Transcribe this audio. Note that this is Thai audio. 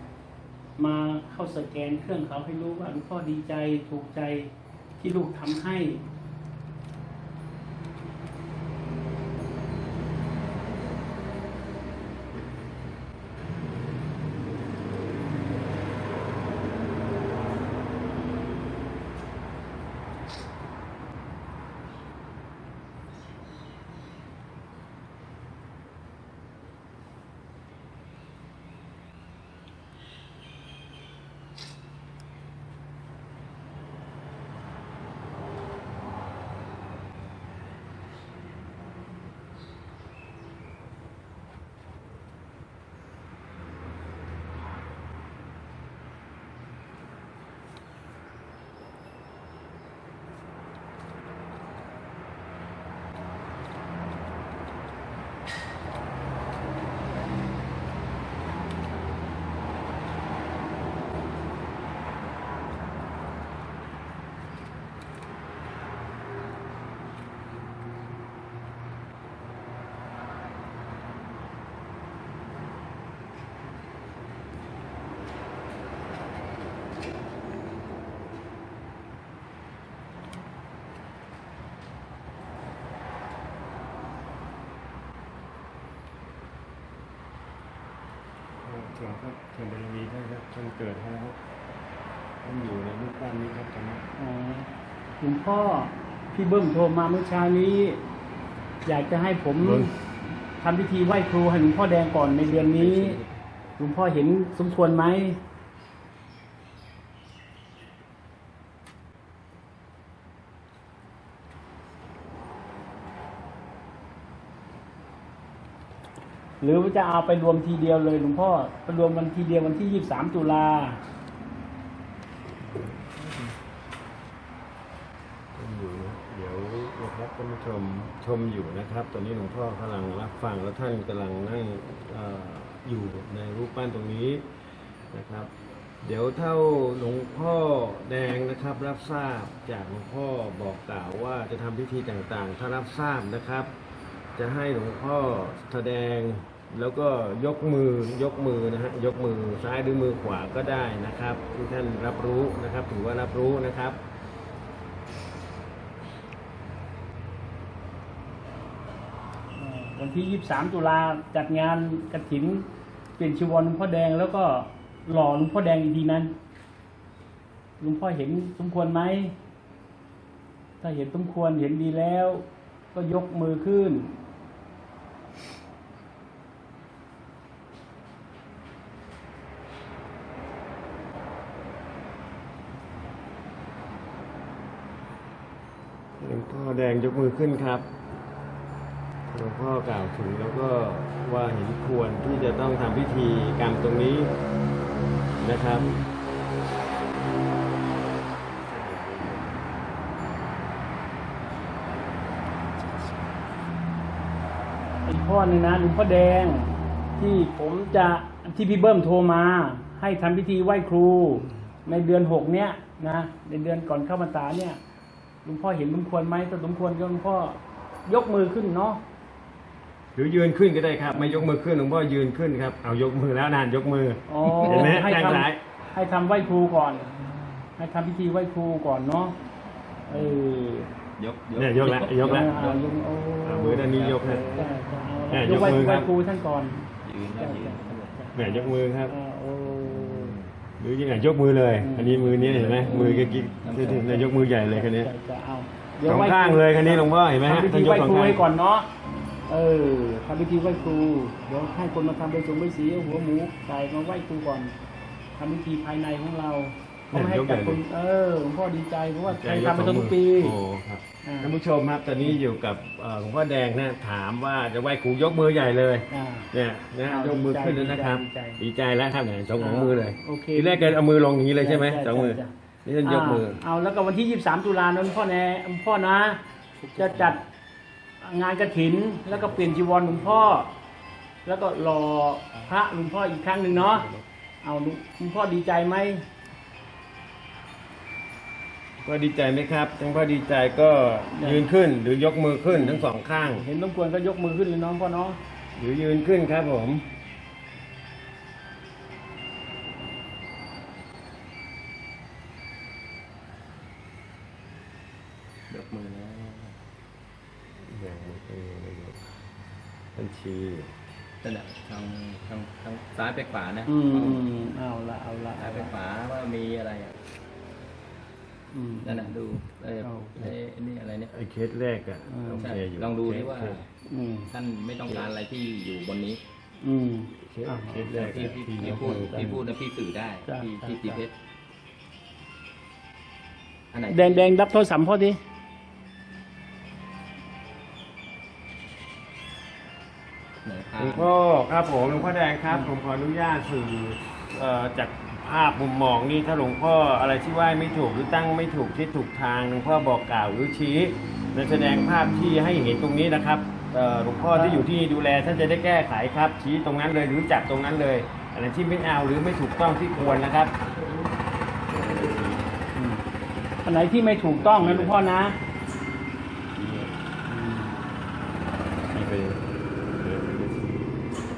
มาเข้าสแกนเครื่องเขาให้รู้ว่าหลวงพ่อดีใจถูกใจที่ลูกทำให้ ส่วนครับส่วนบารมีท่านครับท่านเกิดให้ครับท่านอยู่ในรูปปั้นนี้ครับตอนนี้อ๋อหลวงพ่อพี่เบิ้มโทรมาเมื่อเช้านี้ อยากจะให้ผมทำพิธีไหว้ครูให้หลวงพ่อแดงก่อนในเดือนนี้ หลวงพ่อเห็นสมควรไหม รือว่าจะเอาไปรวมทีเดียวเลยหลวงพ่อไปรวมวันทีเดียววันที่ยี่สามตุลาอยู่เดี๋ยวนะครับท่านผู้ชมชมอยู่นะครับ ตอนนี้หลวงพ่อกำลังรับฟังแล้วท่านกำลังนั่งอออยู่ในรูปปั้นตรงนี้นะครับ เดี๋ยวเท่าหลวงพ่อแดงนะครับ รับทราบจากหลวงพ่อบอกกล่าวว่าจะทำพิธีต่างๆ ถ้ารับทราบนะครับ จะให้หลวงพ่อแสดง แล้วก็ยกมือยกมือนะฮะยกมือซ้ายหรือมือขวาก็ได้นะครับ ที่ท่านรับรู้นะครับ ถือว่ารับรู้นะครับวันที่ 23 ตุลาจัดงานกระถิน เปลี่ยนชีวรหลวงพ่อแดงแล้วก็หล่อหลวงพ่อแดงอีกทีนั้นหลวงพ่อเห็นสมควรไหม ถ้าเห็นสมควรเห็นดีแล้ว ก็ยกมือขึ้น หลวง พ่อแดงยกมือขึ้นครับหลวงพ่อกล่าวถึงแล้วก็ว่าเห็นควรที่จะต้องทำพิธีกรรมตรงนี้นะครับอีกข้อหนึงนะหลวงพ่อแดงที่ผมจะที่พี่เบิ้มโทรมา ให้ทำพิธีไหว้ครู ในเดือนหกเนี้ยนะในเดือนก่อนเข้าพรรษาเนี่ย ลวงพ่อเห็นสมควรไหมถ้าสมควรก็หลวงพ่อยกมือขึ้นเนาะหรือยืนขึ้นก็ได้ครับ ไม่ยกมือขึ้นหลวงพ่อยืนขึ้นครับเอายกมือแล้วนานยกมืออ๋อเห็นไหมให้แรงทร้ายำให้ทำไหว้ครูก่อน ให้ทำพิธีไหว้ครูก่อนเนาะเออยกเนี่ยยกแล้วยกแล้ว เอายกโอ้อ่ามือด้านนี้ยกนะ ใช่ใช่เนี่เอายยกไว้ยกมือไหครัว้บ ครูท่านก่อนยืนครับยืน แหมยกมือครับ อ่าโอ้ หรือยังไงยกมือเลย อันนี้มือนี้เห็นไหมมือกิ๊กกิ๊กเนี่ยยกมือใหญ่เลยคันนี้จะจะเอาสองข้างเลยคันนี้หลวงพ่อเห็นไหมฮะทำพิท่าธีนยไหกว้สองครูข้างให้ก่อนเนาะ เออทำพิธีไหว้ครู เดี๋ยวให้คนมาทำใบสงใบสีเอาหัวหมูไก่มาไหว้ครูก่อนทำพิธีภายในของเรา เขาไม่ให้จัดคนเออหลวงพ่อดีใจเพราะว่าใครทำมาทุกปีโอ้ครับอ่าท่านผู้ชมครับตอนนี้อยู่กับเอ่อหลวงพ่อแดงนะถามว่าจะไหว้ครูยกมือใหญ่เลย อ่า เนี่ยนะอ่ายกมือขึ้นแล้วนะครับ ดีใจดีใจแล้วครับเนี่ยสองของมือเลยโอเค ทีแรกแกเอามือลงอย่างนี้เลยใช่ไหมสองมือใช่นี่ท่านยกมือเอาแล้วก็วันที่ 23 ตุลานั้นพ่อแน่พ่อนะ จะจัดงานกระถิน แล้วก็เปลี่ยนจีวรหลวงพ่อ แล้วก็รอพระหลวงพ่ออีกครั้งหนึ่งเนาะเอาหลวงหลวงพ่อดีใจไหม ก็ดีใจไหมครับทั้งพ่อดีใจก็ยืนขึ้นหรือยกมือขึ้นทั้งสองข้าง เห็นต้องควรก็ยกมือขึ้นเลยน้องพ่อเนาะหรือยืนขึ้นครับผม ยกมือนะอย่างมือเออไม่ยกท่านชี้นั่นแหละทางทางทางซ้ายไปขวานะอืมอืมเอาละเอาละซ้ายไปขวาว่ามีอะไรอะอืม นั่นแหละดูเอ้ยเอาเอ้ยนี่อะไรเนี่ยไอ้เคสแรกอะอืมโอเคอยู่ลองดูดิว่าเคสอืมท่านไม่ต้องการอะไรที่อยู่บนนี้ อืมเคสอะเคสแรกพี่อะพี่ที่พี่ยกพูดมือพี่พูดนะพี่สื่อได้จ้ะพี่จ้ะพี่ตีเพชรอันไหนแดงแดงรับโทรศัพท์พ่อดิไหนพาหลวงพ่อครับผมหลวงพ่อแดงครับ ผมขออนุญาตสื่อเอ่อจาก ภาพมุมมองนี่ถ้าหลวงพ่ออะไรที่ไหว้ไม่ถูกหรือตั้งไม่ถูกที่ถูกทางหลวงพ่อบอกกล่าวหรือชี้และแสดงภาพที่ให้เห็นตรงนี้นะครับเอ่อหลวงพ่อที่อยู่ที่นี่ดูแลท่านจะได้แก้ไขครับ ชี้ตรงนั้นเลยหรือจับตรงนั้นเลยอะไรที่ไม่เอาหรือไม่ถูกต้องที่ควรนะครับอืมอันไหนที่ไม่ถูกต้องนะหลวงพ่อนะชี้ไป